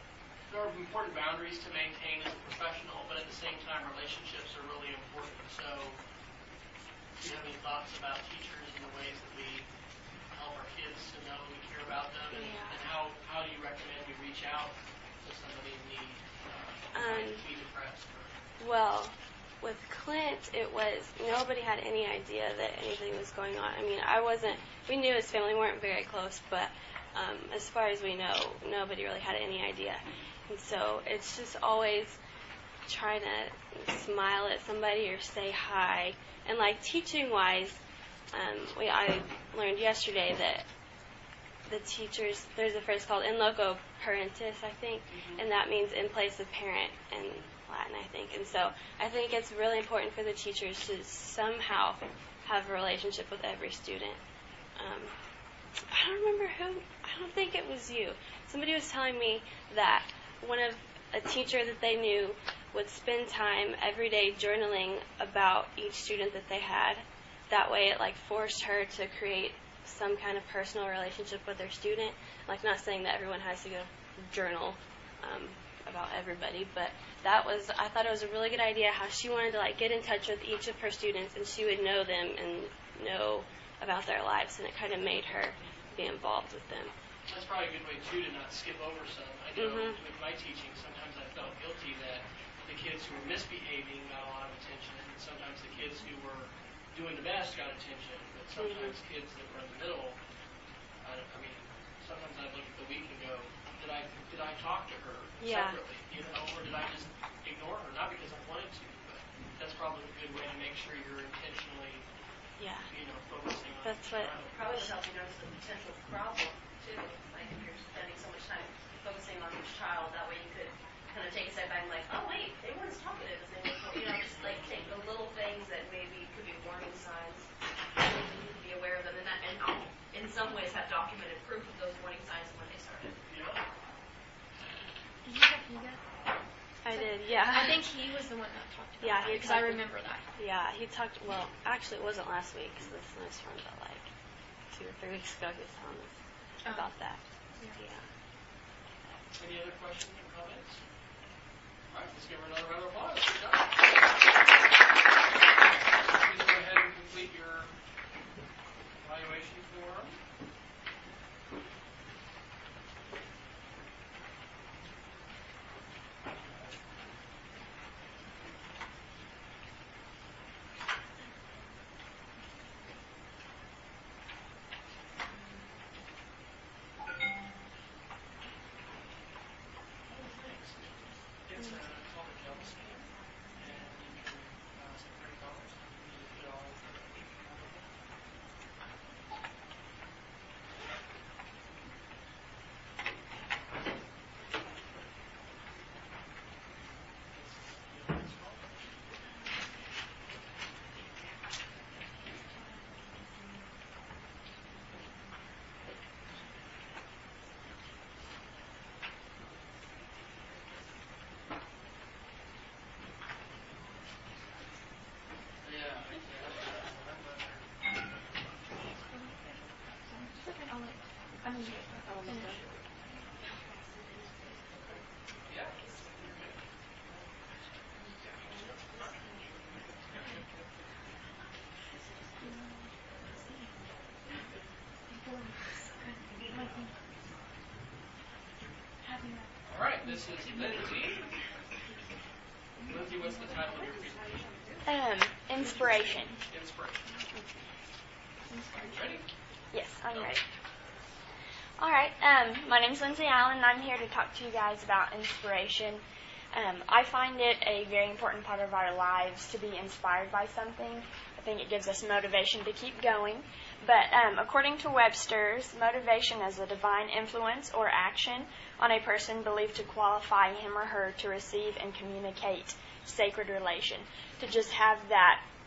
there are important boundaries to maintain as a professional, but at the same same time, relationships are really important. So, do you have any thoughts about teachers and the ways that we help our kids to know we care about them? And, Yeah. and how, how do you recommend we reach out to somebody in need? Uh, Um, might be depressed or Well, with Clint, it was nobody had any idea that anything was going on. I mean, I wasn't. We knew his family weren't very close, but um, as far as we know, nobody really had any idea. And so it's just always trying to smile at somebody or say hi. And like teaching wise, um, we I learned yesterday that the teachers there's a phrase called in loco parentis, I think, and that means in place of parent in Latin, I think. And so I think it's really important for the teachers to somehow have a relationship with every student. Um, I don't remember who. I don't think it was you. Somebody was telling me that one of a teacher that they knew would spend time every day journaling about each student that they had. That way, it like forced her to create some kind of personal relationship with their student. Like, not saying that everyone has to go journal um, about everybody, but that was I thought it was a really good idea how she wanted to like get in touch with each of her students and she would know them and know about their lives, and it kind of made her be involved with them. That's probably a good way too to not skip over some. I know Mhm. with my teaching, sometimes I felt guilty that the kids who were misbehaving got a lot of attention, and sometimes the kids who were doing the best got attention. But sometimes kids that were in the middle, I, I mean, sometimes I look at the week and go, did I did I talk to her Yeah. separately, you know, or did I just ignore her? Not because I wanted to, but that's probably a good way to make sure you're intentionally, Yeah. you know, focusing on. That's what. Probably would help you notice the potential problem too. Like if you're spending so much time focusing on each child, that way you could kind of take a step back and like, oh wait, they weren't as talkative as they were. You know, just like take the little things that maybe could be warning signs. And you need to be aware of them, and that, and I'll, in some ways have documented proof of those warning signs when they started. Did you have Hugo? I did, yeah. I think he was the one that talked about Yeah, that, he because I remember that. Yeah, he talked. Well, actually, it wasn't last week because this next one, but like two or three weeks ago, he was telling us Oh. about that. Yeah. Yeah. Any other questions or comments? All right, let's give her another round of applause. Please go ahead and complete your evaluation form. It's uh, called a gel scan, and you can uh, spend thirty dollars and you can get all the I'll let, I'm gonna do it. Finish. All right, this is Lindsay. Lindsay, what's the title of your presentation? Um, inspiration. Inspiration. Ready? Yes, I'm ready. All right. Um, my is Lindsay Allen, and I'm here to talk to you guys about inspiration. Um, I find it a very important part of our lives to be inspired by something. I think it gives us motivation to keep going. But um, according to Webster's, motivation is a divine influence or action on a person believed to qualify him or her to receive and communicate sacred relation, to just have that